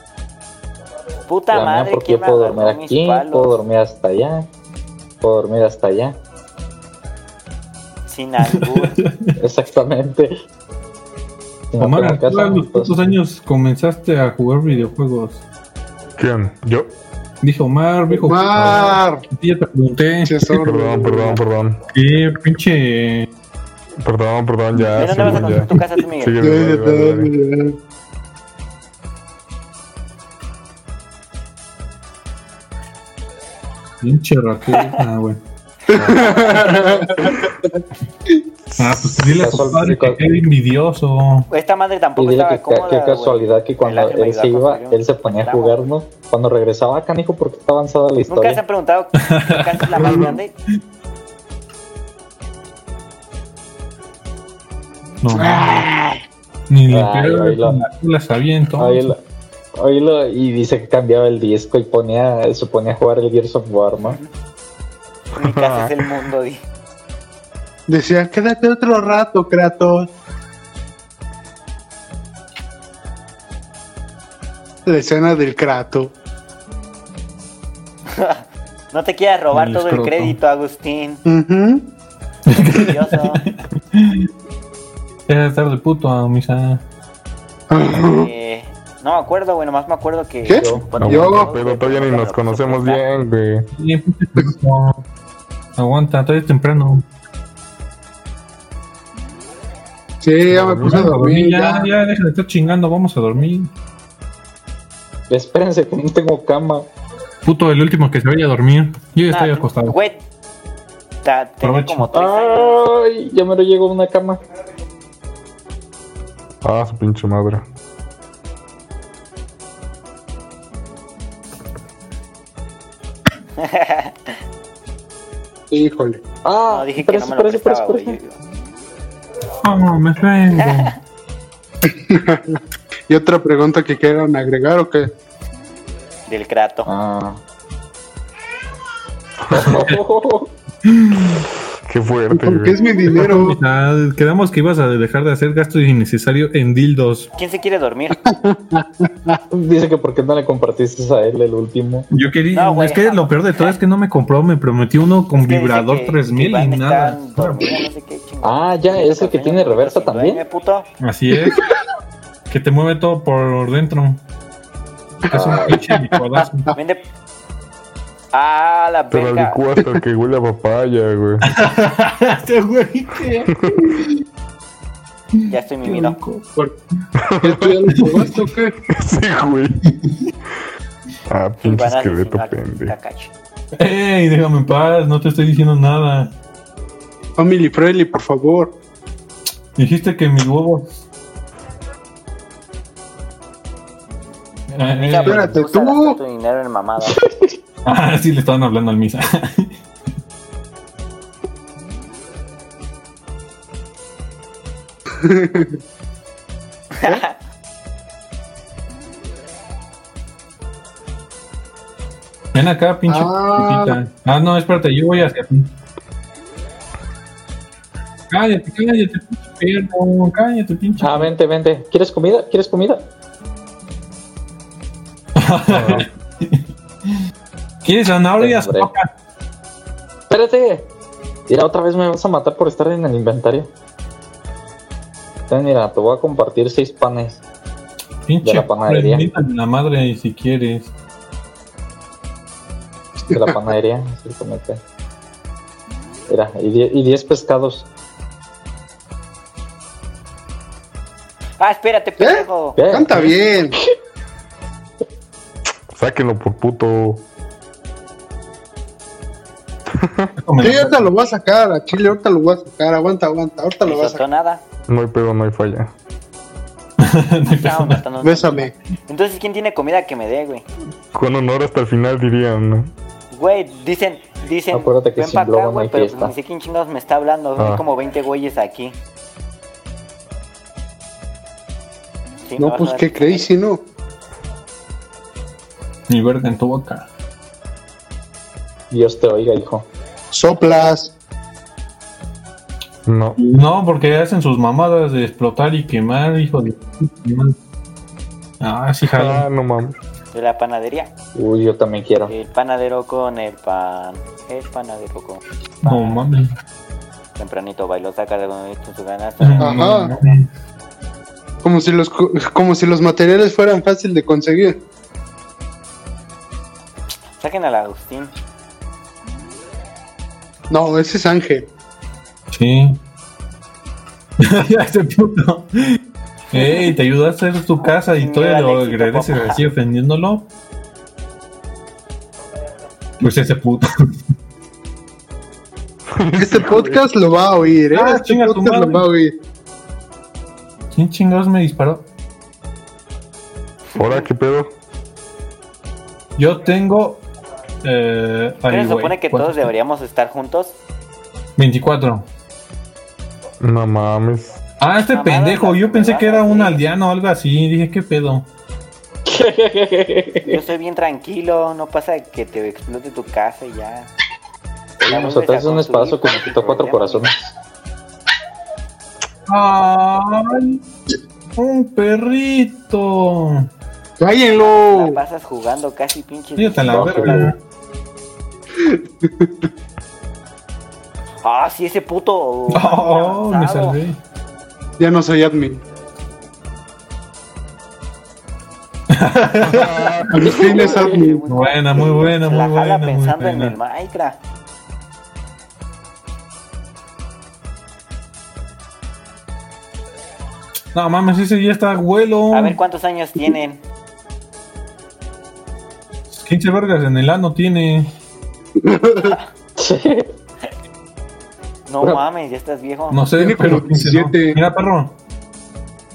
Puta la mía madre, porque ¿quién yo me puedo agarró dormir mis aquí, palos? puedo dormir hasta allá, puedo dormir hasta allá. Sin albur. Exactamente. Si no Omar, tengo ¿tú casa, a los pues, cuántos años comenzaste a jugar videojuegos? ¿Quién? ¿Yo? Dijo Omar, dijo. Mar, Sí, ya te pregunté. che, zorro. Perdón, perdón, perdón. ¿Qué pinche. Perdón, perdón, ¿Y ya. según Ah, dónde vas a ya. construir tu casa tú, Miguel? Sigue, Ya, dale, ya, dale, dale. ya, ya. Pinche Raquel. Ah, bueno. Ah, pues dile a tu Casual- padre que casual- qué envidioso. Esta madre Y tampoco dile estaba que, qué- cómoda, qué güey. casualidad que cuando ángel me él se ayudó iba, a construir un él se ponía a drama. jugar, ¿no? Cuando regresaba, canijo, porque está avanzada la Nunca se historia. han preguntado qué casa es la más grande. No. Ni Ay, la oílo. Ah. la sabía entonces. Ahí la- Oílo, y dice que cambiaba el disco y ponía, se ponía a jugar el Gears of War, ¿no? Mi casa es el mundo. di. Decía, quédate otro rato, Kratos. La escena del Kratos. No te quieras robar El todo el escroto. crédito, Agustín. Ujú. Curioso. Ya era tarde, puto, a misa. Eh, no me acuerdo, güey. Nomás me acuerdo que. ¿Qué? cuando- Yo, cuando- Ah, Pero todavía ni nos pues, conocemos bien, güey. Y- No, Aguanta, todavía es temprano. Sí, ya me puse a dormir. Ya, Ya, ya, deja de estar chingando, vamos a dormir. Espérense que no tengo cama. Puto, el último que se vaya a dormir. Yo ya Ah, estoy acostado. Güey. ta- Tenía Aprovecho. como tres Ah. años. Ay, ya me lo llegó una cama. Ah, su pinche madre. híjole. Ah, No, dije que no espérense, me lo espérense, espérense, prestaba, güey. espérense. Ah, me vengo. ¿Y otra pregunta que quieran agregar o qué? Del crato. Ah. Qué fuerte, Porque es güey. mi dinero. Ah, Quedamos que ibas a dejar de hacer gastos innecesarios en dildos. ¿Quién se quiere dormir? Dice que por qué no le compartiste a él el último. Yo quería. No, güey, es que lo peor de todo es que no me compró, me prometió uno con Es que dice vibrador que- que 3000 y Iván está nada. dormido, no sé qué chingado. Ah, ya, es el que tiene reversa Sin dueño, también. puto. Así es. que te mueve todo por dentro. Es un pinche licuadazo. Vende. Ah, la Te la verga. licuó hasta que huele a papaya, güey. Este güey, qué Ya estoy mimido. rico. ¿Por- ¿Ya tú ya lo probaste o qué? Sí, güey. Ah, pinche Iván esqueleto asesinó a pendejo. Kakashi. Ey, déjame en paz, no te estoy diciendo nada. Family friendly, por favor. Dijiste que mis huevos. Eh, eh. Mija, pero Espérate, tú tú. gastas tu dinero en mamadas. Ah, sí, le estaban hablando al misa. Ven acá, pinche Ah. putita. Ah, no, espérate, yo voy hacia ti. Cállate, cállate, pinche perro. Cállate, pinche. Ah, vente, vente. ¿Quieres comida? ¿Quieres comida? ¿Quieres zanahorias? Hombre. Poca. Espérate. Mira, otra vez me vas a matar por estar en el inventario. Ten, mira, te voy a compartir seis panes. Pinche. De la panadería. prendida de la madre, si quieres. de la panadería, ciertamente. Mira, y die- y 10 pescados. Ah, espérate, pendejo. ¿Qué? Canta bien. Sáquenlo por puto. Sí, ahorita lo voy a sacar. A Chile, ahorita lo voy a sacar. Aguanta, aguanta. Ahorita lo No voy a sacar. soltó nada. No hay pedo, no hay falla. Estaba matando. Bésame. Entonces, ¿quién tiene comida que me dé, güey? Con honor hasta el final dirían, ¿no? Güey, dicen, dicen, Acuérdate que ven sin para acá, globo no güey, hay pero pues fiesta. ni sé quién chingados me está hablando. Ah. Hay como 20 güeyes aquí. Sí, No, vas pues a qué ver. crazy, ¿no? Mi verga en tu boca. Dios te oiga, hijo. Soplas. No. No, porque hacen sus mamadas de explotar y quemar, hijo de. Ah, sí, Ah, jalo. no mames. De la panadería. Uy, yo también quiero. El panadero con el pan. El panadero con. No mames. Tempranito bailó, saca de donde con su ganas. No, Ah. Ajá. no mames. Como si los, co- como si los materiales fueran fácil de conseguir. Saquen al Agustín. No, ese es Ángel. Sí. ya ese puto. Ey, te ayudó a hacer tu casa y todavía lo Éxito, agradeces papá. así ofendiéndolo. Pues ese puto. Este podcast lo va a oír, ¿eh? Ah, Este chinga tu podcast lo madre. va a oír. ¿Quién chingados me disparó? Ahora, ¿qué pedo? Yo tengo. Eh, ahí, Pero se güey, supone que ¿cuántos? todos deberíamos estar juntos. 24. No mames. Ah, este Mamadas, pendejo. Yo pensé que era mamadas, un sí. aldeano o algo así. Dije, ¿qué pedo? Yo estoy bien tranquilo, no pasa que te explote tu casa y ya. Vamos atrás de un espacio que me quitó cuatro corazones. ¡Ay! ¡Un perrito! La ¡Cállenlo! pasas jugando casi pinche. Fíjate la No, verga. Ah, sí, ese puto. Oh, me avanzado. salvé. Ya no soy admin. Al fin es admin. Buena, muy buena, muy La buena. jala Muy pensando en el buena. Minecraft. No mames, ese ya está abuelo. A ver cuántos años tienen. 15 vergas en el ano tiene. No Bueno. mames, ya estás viejo. No sé, Tiene pero como 15 no. 17. Mira, perro.